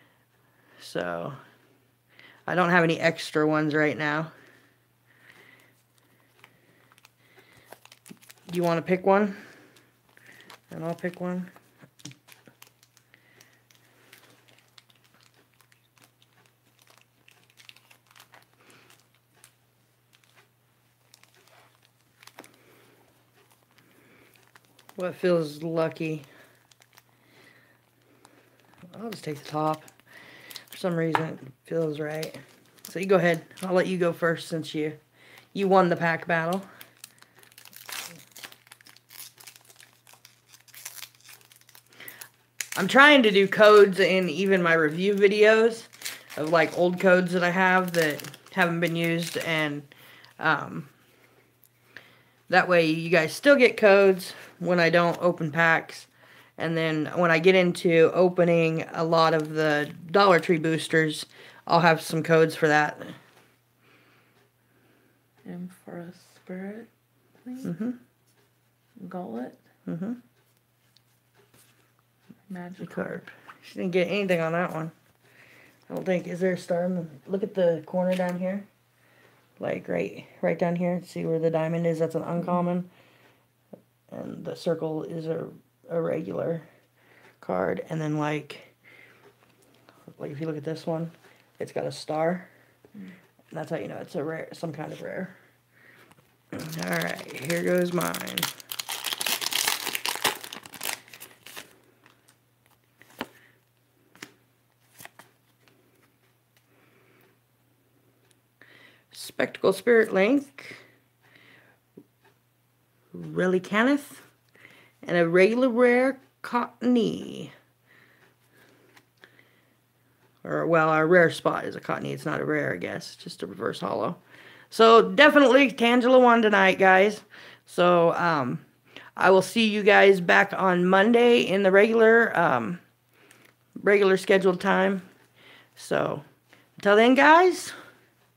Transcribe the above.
So I don't have any extra ones right now. Do you want to pick one? And I'll pick one. What feels lucky? I'll just take the top. For some reason, it feels right. So you go ahead. I'll let you go first since you you won the pack battle. I'm trying to do codes in even my review videos of like old codes that I have that haven't been used and um, that way you guys still get codes when I don't open packs and then when I get into opening a lot of the Dollar Tree boosters I'll have some codes for that. And for a spirit? Mhm. Golett? Mhm. Magikarp. She didn't get anything on that one. I don't think. Is there a star? In the, look at the corner down here. Like right, right down here. See where the diamond is? That's an mm-hmm. uncommon. And the circle is a, a regular card. And then like, like if you look at this one, it's got a star. And that's how you know it's a rare, some kind of rare. All right, here goes mine. Spectacle Spirit Link, Relicanth, and a regular rare Cottonee. Or, well, our rare spot is a Cottonee. It's not a rare, I guess. Just a reverse holo. So, definitely Tangela won tonight, guys. So, um, I will see you guys back on Monday in the regular, um, regular scheduled time. So, until then, guys.